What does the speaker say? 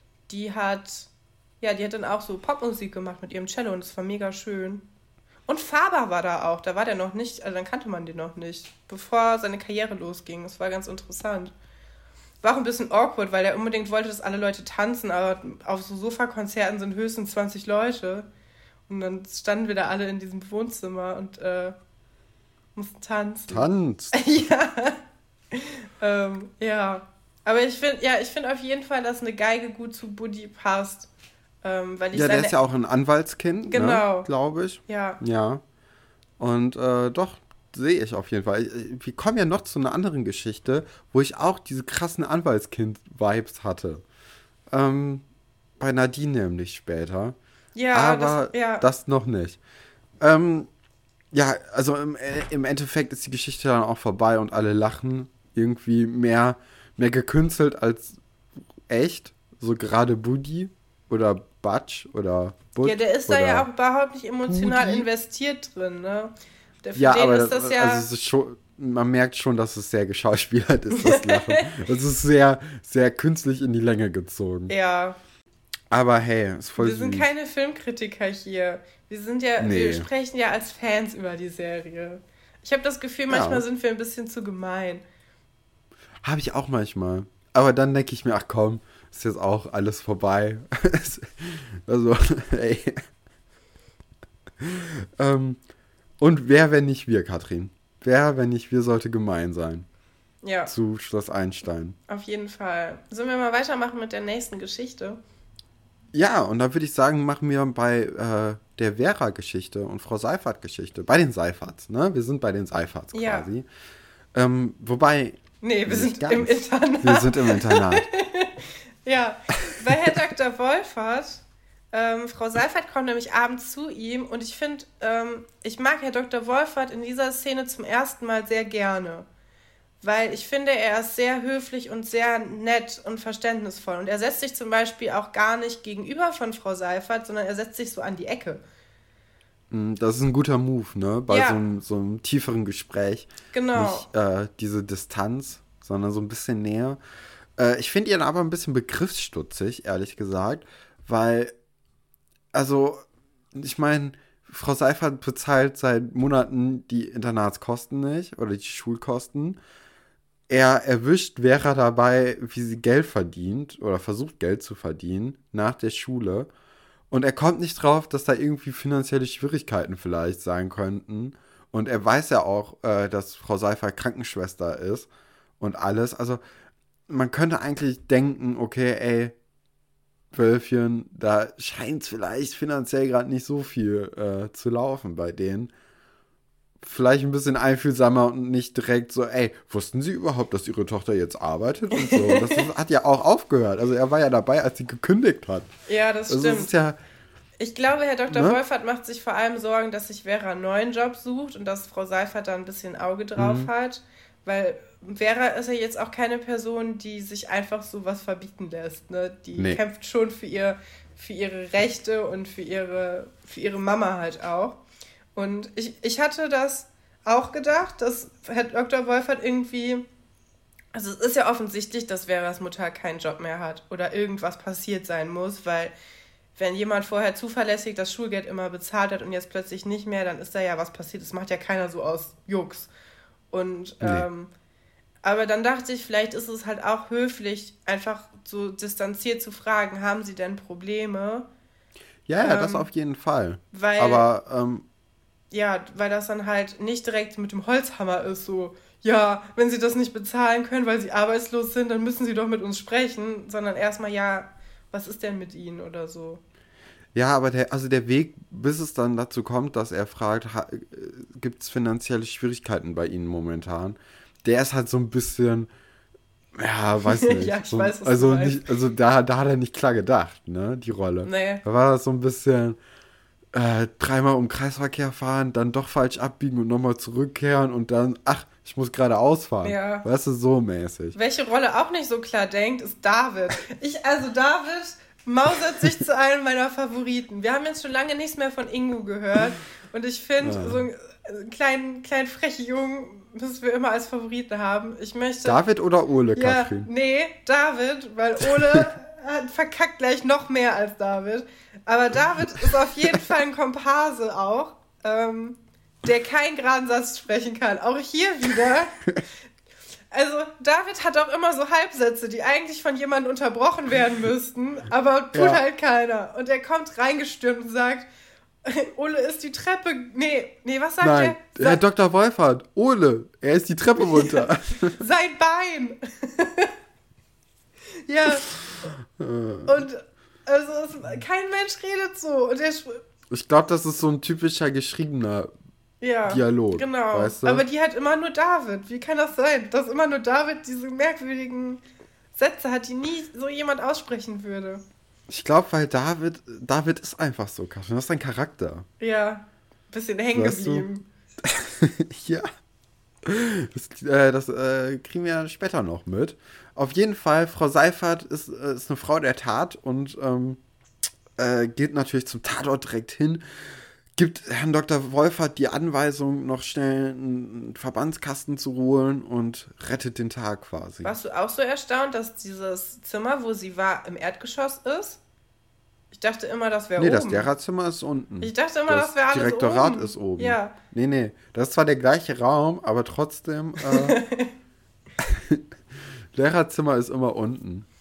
die hat Ja, die hat dann auch so Popmusik gemacht mit ihrem Cello und das war mega schön. Und Faber war da auch, da war der noch nicht, also dann kannte man den noch nicht, bevor seine Karriere losging. Das war ganz interessant. War auch ein bisschen awkward, weil er unbedingt wollte, dass alle Leute tanzen, aber auf so Sofakonzerten sind höchstens 20 Leute. Und dann standen wir da alle in diesem Wohnzimmer und äh, mussten tanzen. Tanzt? ja. ähm, ja. Aber ich finde, ja, ich finde auf jeden Fall, dass eine Geige gut zu Buddy passt. Ähm, weil ich ja, der ist ja auch ein Anwaltskind, ne, genau. ne, glaube ich. Ja. Ja. Und äh, doch, sehe ich auf jeden Fall. Wir kommen ja noch zu einer anderen Geschichte, wo ich auch diese krassen Anwaltskind-Vibes hatte. Ähm, bei Nadine nämlich später. Ja, aber das, ja. das noch nicht. Ähm, ja, also im, äh, im Endeffekt ist die Geschichte dann auch vorbei und alle lachen. Irgendwie mehr, mehr gekünstelt als echt. So gerade Budi oder Batsch oder Bud Ja, der ist da ja auch überhaupt nicht emotional Budi. investiert drin, ne? Der, ja, aber ist das, das ja. Also ist schon, man merkt schon, dass es sehr geschauspielert ist, das Lachen. das ist sehr, sehr künstlich in die Länge gezogen. Ja. Aber hey, ist voll Wir sind keine Filmkritiker hier. Wir sind ja, nee. wir sprechen ja als Fans über die Serie. Ich habe das Gefühl, manchmal ja. sind wir ein bisschen zu gemein. Habe ich auch manchmal. Aber dann denke ich mir, ach komm, ist jetzt auch alles vorbei. also, ey. ähm, und wer, wenn nicht wir, Katrin? Wer, wenn nicht wir, sollte gemein sein? Ja. Zu Schloss Einstein. Auf jeden Fall. Sollen wir mal weitermachen mit der nächsten Geschichte? Ja, und da würde ich sagen, machen wir bei äh, der Vera-Geschichte und Frau Seifert-Geschichte, bei den Seiferts, ne? Wir sind bei den Seiferts quasi. Ja. Ähm, wobei. Nee, wir sind ganz. im Internat. Wir sind im Internat. Ja, bei Herr Dr. Wolfert, ähm, Frau Seifert kommt nämlich abends zu ihm und ich finde, ähm, ich mag Herr Dr. Wolfert in dieser Szene zum ersten Mal sehr gerne. Weil ich finde, er ist sehr höflich und sehr nett und verständnisvoll. Und er setzt sich zum Beispiel auch gar nicht gegenüber von Frau Seifert, sondern er setzt sich so an die Ecke. Mm, das ist ein guter Move, ne? Bei ja. so, einem, so, einem, tieferen Gespräch. Genau. Nicht äh, diese Distanz, sondern so ein bisschen näher. Äh, ich finde ihn aber ein bisschen begriffsstutzig, ehrlich gesagt, weil, also, ich meine, Frau Seifert bezahlt seit Monaten die Internatskosten nicht oder die Schulkosten. Er erwischt Vera dabei, wie sie Geld verdient oder versucht Geld zu verdienen nach der Schule. Und er kommt nicht drauf, dass da irgendwie finanzielle Schwierigkeiten vielleicht sein könnten. Und er weiß ja auch, äh, dass Frau Seifert Krankenschwester ist und alles. Also man könnte eigentlich denken, okay, ey, Wölfchen, da scheint es vielleicht finanziell gerade nicht so viel äh, zu laufen bei denen. Vielleicht ein bisschen einfühlsamer und nicht direkt so, ey, wussten Sie überhaupt, dass Ihre Tochter jetzt arbeitet und so? Das ist, hat ja auch aufgehört. Also er war ja dabei, als sie gekündigt hat. Ja, das also stimmt. Ja, ich glaube, Herr Dr. Ne? Wolfert macht sich vor allem Sorgen, dass sich Vera einen neuen Job sucht und dass Frau Seifert da ein bisschen Auge drauf mhm. hat. Weil Vera ist ja jetzt auch keine Person, die sich einfach so was verbieten lässt. Ne? Die nee. kämpft schon für, ihr, für ihre Rechte und für ihre, für ihre Mama halt auch. Und ich, ich hatte das auch gedacht, dass Herr Dr. Wolfert irgendwie. Also es ist ja offensichtlich, dass Veras Mutter keinen Job mehr hat oder irgendwas passiert sein muss, weil wenn jemand vorher zuverlässig das Schulgeld immer bezahlt hat und jetzt plötzlich nicht mehr, dann ist da ja was passiert. Das macht ja keiner so aus Jux. Und nee. ähm, aber dann dachte ich, vielleicht ist es halt auch höflich, einfach so distanziert zu fragen, haben sie denn Probleme? Ja, ja, ähm, das auf jeden Fall. Weil, Aber, ähm, ja, weil das dann halt nicht direkt mit dem Holzhammer ist, so, ja, wenn sie das nicht bezahlen können, weil sie arbeitslos sind, dann müssen sie doch mit uns sprechen, sondern erstmal, ja, was ist denn mit ihnen oder so. Ja, aber der, also der Weg, bis es dann dazu kommt, dass er fragt, äh, gibt es finanzielle Schwierigkeiten bei ihnen momentan? der ist halt so ein bisschen, ja, weiß nicht. ja, ich so, weiß, was also nicht, also da, da hat er nicht klar gedacht, ne, die Rolle. Nee. Da war das so ein bisschen äh, dreimal um Kreisverkehr fahren, dann doch falsch abbiegen und nochmal zurückkehren und dann, ach, ich muss gerade ausfahren. Ja. Weißt du, so mäßig. Welche Rolle auch nicht so klar denkt, ist David. Ich, also David mausert sich zu einem meiner Favoriten. Wir haben jetzt schon lange nichts mehr von Ingo gehört und ich finde, ja. so einen kleinen, kleinen frechen Jungen müssen wir immer als Favoriten haben. Ich möchte. David oder Ole, ja, Nee, David, weil Ole äh, verkackt gleich noch mehr als David. Aber David ist auf jeden Fall ein Komparse auch, ähm, der keinen geraden Satz sprechen kann. Auch hier wieder. Also, David hat auch immer so Halbsätze, die eigentlich von jemandem unterbrochen werden müssten, aber tut ja. halt keiner. Und er kommt reingestürmt und sagt, Ole ist die Treppe. Nee, nee, was sagt Nein, er? Herr Dr. Wolfert, Ole, er ist die Treppe runter. Sein Bein. ja. Und also es, kein Mensch redet so. Und er, ich glaube, das ist so ein typischer geschriebener ja, Dialog. Genau. Weißt du? Aber die hat immer nur David. Wie kann das sein? Dass immer nur David diese merkwürdigen Sätze hat, die nie so jemand aussprechen würde. Ich glaube, weil David, David ist einfach so, Katrin. Das ist sein Charakter. Ja. Bisschen hängen geblieben. ja. Das, äh, das äh, kriegen wir später noch mit. Auf jeden Fall, Frau Seifert ist, äh, ist eine Frau der Tat und ähm, äh, geht natürlich zum Tatort direkt hin gibt Herrn Dr. Wolfert die Anweisung, noch schnell einen Verbandskasten zu holen und rettet den Tag quasi. Warst du auch so erstaunt, dass dieses Zimmer, wo sie war, im Erdgeschoss ist? Ich dachte immer, das wäre nee, oben. Nee, das Lehrerzimmer ist unten. Ich dachte immer, das, das wäre alles Direktorat oben. ist oben. Ja. Nee, nee. Das ist zwar der gleiche Raum, aber trotzdem. Äh, Lehrerzimmer ist immer unten.